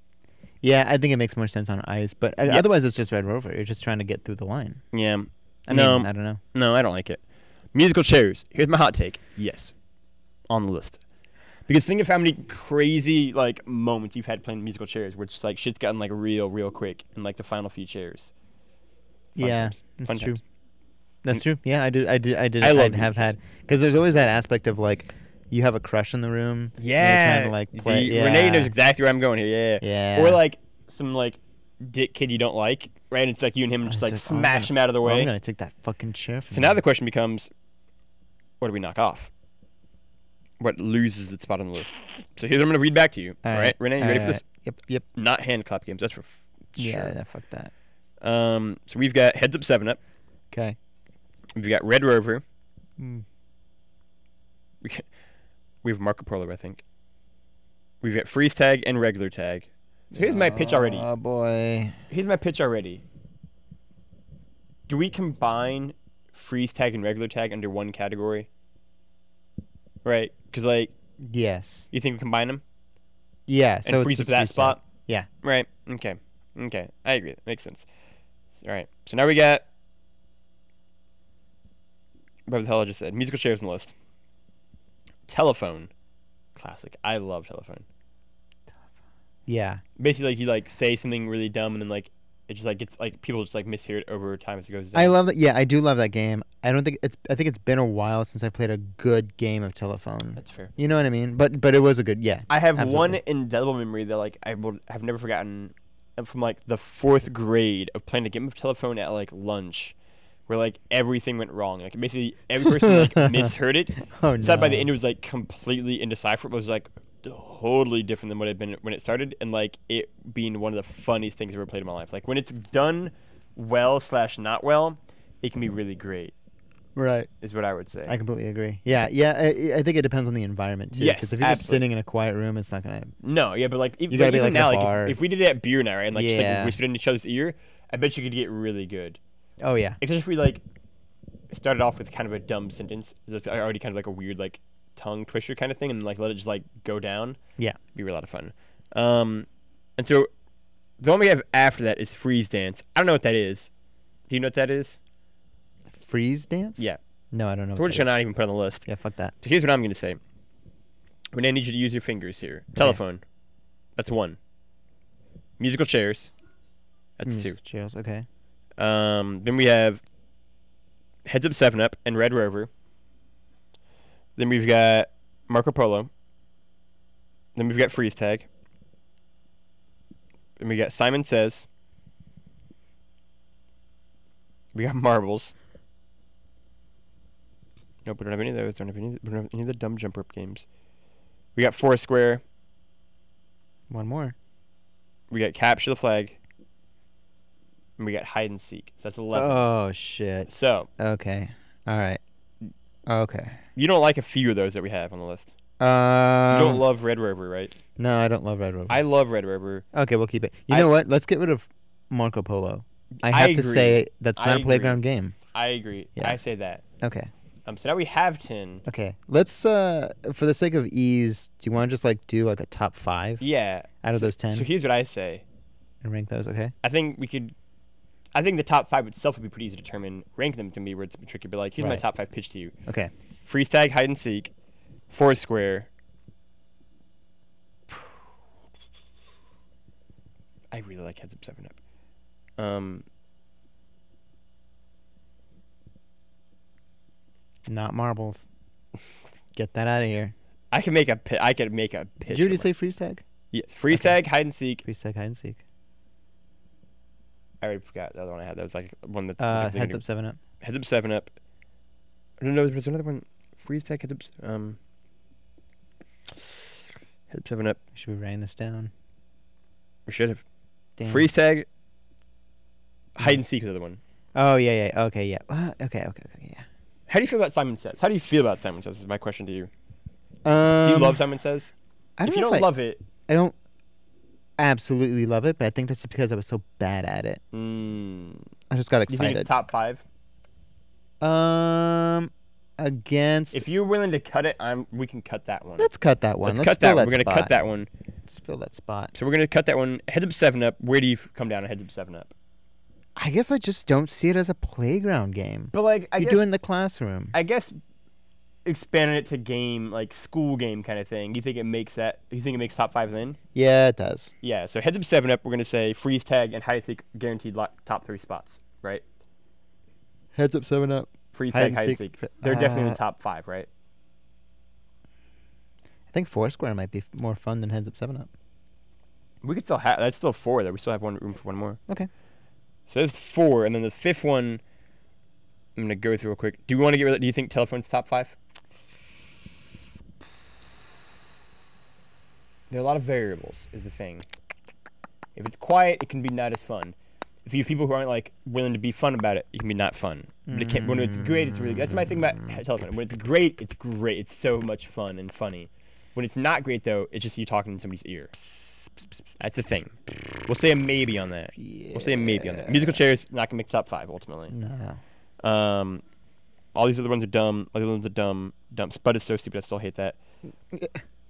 Yeah, I think it makes more sense on ice, but uh Yeah. otherwise it's just Red Rover. You're just trying to get through the line. Yeah, I No. mean, I don't know. no, I don't like it. Musical chairs. Here's my hot take. Yes, on the list. Because think of how many crazy like moments you've had playing musical chairs, where it's just like shit's gotten like real, real quick in like the final few chairs. Fun yeah, times. that's Fun true. times. That's true. Yeah, I do. I do. I did. I I, love have had because there's always that aspect of like you have a crush in the room. and you're trying to like You play. see, yeah. Renee knows exactly where I'm going here. Yeah. Yeah. Or like some like dick kid you don't like, right? It's like you and him just It's like just, oh, I'm smash him gonna- out of the oh, way. I'm gonna take that fucking chair. From So now you. the question becomes, what do we knock off? What loses its spot on the list? So here's what I'm gonna read back to you. All right, Renee, you ready for this? Alright. Yep. Yep. Not hand clap games. That's for f- Yeah. sure. yeah, Fuck that. Um. So we've got heads up seven up. Okay. We've got Red Rover. Mm. We got- we have Marco Polo, I think. We've got freeze tag and regular tag. So here's my pitch already. Oh boy. here's my pitch already. Do we combine freeze tag and regular tag under one category? Right, because like Yes. you think we combine them Yeah. and So it's freeze up just that freestyle. spot. Yeah. Right. Okay. Okay. I agree. That makes sense. All right. So now we got. What the hell I just said? Musical chairs on the list. Telephone, classic. I love telephone. Yeah. Basically, like you like say something really dumb and then like it just like gets like people just like mishear it over time as it goes. I down. love that. Yeah, I do love that game. I don't think it's. I think it's been a while since I played a good game of telephone. That's fair. You know what I mean? But but it was a good. Yeah. I have one Absolutely. indelible memory that like I will have never forgotten uh, from like the fourth grade of playing a game of telephone at like lunch, where like everything went wrong. Like basically every person like misheard it. Oh So that by the no. end it was like completely indecipherable. It was like totally different than what it had been when it started, and like it being one of the funniest things I've ever played in my life. Like when it's done well slash not well, it can be really great. Right. Is what I would say. I completely agree. Yeah. Yeah. I, I think it depends on the environment too. Yes, Because if you're just absolutely. sitting in a quiet room, it's not gonna. No, yeah, but like, if, You gotta like, be, even like, at a now, like bar. if, if we did it at beer night, right, and like just like Yeah. whispered in each other's ear, I bet you could get really good. Oh yeah. Especially if we like started off with kind of a dumb sentence, that's already kind of like a weird like tongue twister kind of thing, and like let it just like go down. Yeah. Be a lot of fun. Um, and so the one we have after that is freeze dance. I don't know what that is. Do you know what that is? Freeze dance? Yeah. No, I don't know. So we're what just that gonna is. not even put it on the list. Yeah, fuck that. So here's what I'm gonna say. We're gonna need you to use your fingers here. Telephone. That's one. Musical chairs. That's Musical Chairs. Okay. two. Um, then we have Heads Up Seven Up and Red Rover. Then we've got Marco Polo. Then we've got Freeze Tag. Then we got Simon Says. We got Marbles. Nope, we don't have any of those. Don't have any, we don't have any of the dumb jump rope games. We got Foursquare. One more. We got Capture the Flag. And we got Hide and Seek. So that's 11. Oh shit. so, Okay. All right. Okay. you don't like a few of those that we have on the list. You Um, don't love Red Rover, right? no, I don't love Red Rover. I love Red Rover. okay, we'll keep it. You I- know what? Let's get rid of Marco Polo. I I have to agree. say that's I not a agree. playground game. I agree. Yeah. I say that. Okay. Um, so now we have 10. Okay. Let's uh for the sake of ease, do you want to just like do like a top 5 Yeah. out of So- those 10 So here's what I say. and rank those, okay? I think we could. I think the top five itself would be pretty easy to determine. Rank them to me where it's a bit tricky, but like here's my Right. top five pitch to you: Okay. freeze tag, hide and seek, foursquare. I really like heads up seven up. Um, Not marbles. Get that out of here. I could make a pi- I could make a Did pitch. you for already my- say freeze tag? yes? Freeze okay. tag, hide and seek. Freeze tag hide and seek. I already forgot the other one I had. That was like one that's Uh, definitely heads gonna- up, seven up. heads up seven up. I don't know. There's another one. Freeze tag, heads up. s- Um, heads up seven up. Should we writing this down? We should have. Damn. Mm. Freeze tag. Yeah. Hide and seek was the other one. Oh yeah, yeah. Okay, yeah. Uh, okay, okay, okay, yeah. How do you feel about Simon Says? How do you feel about Simon Says? Is my question to you. Do Um, you love Simon Says? I don't if you know don't if I, love it, I don't absolutely love it, but I think that's just because I was so bad at it. mm, I just got you think excited. it's top five? um, against. If you're willing to cut it, I'm. We can cut that one. let's cut that one. Let's Let's, cut fill that one. That We're gonna spot. cut that one. Let's fill that spot. So we're gonna cut that one. Heads up seven up. Where do you f- come down on heads up seven up? I guess I just don't see it as a playground game. But like, I you guess, do it in the classroom. I guess expanding it to game like school game kind of thing. You think it makes that? You think it makes top five then? yeah, it does. Yeah. So heads up seven up. We're gonna say freeze tag and hide and seek guaranteed lock, top three spots. Right. Heads up, seven up. Freeze Hide tag, and hide and seek. seek. They're definitely in Uh, the top five, right? I think Foursquare might be f- more fun than Heads Up, Seven Up. We could still have that's still four though. We still have one room for one more. Okay. So there's four, and then the fifth one. I'm gonna go through real quick. Do you want to get? rid of- Do you think telephone's top five? There are a lot of variables. Is the thing. If it's quiet, it can be not as fun. If you have people who aren't like willing to be fun about it, it can be not fun. But it can not when it's great, it's really. That's my thing about telephone. When it's great, it's great. It's so much fun and funny. When it's not great though, it's just you talking in somebody's ear. That's the thing. We'll say a maybe on that. We'll say a maybe on that. Musical chairs not gonna make top five ultimately. No. Um, all these other ones are dumb. All the other ones are dumb. Dumb. Spud is so stupid. I still hate that.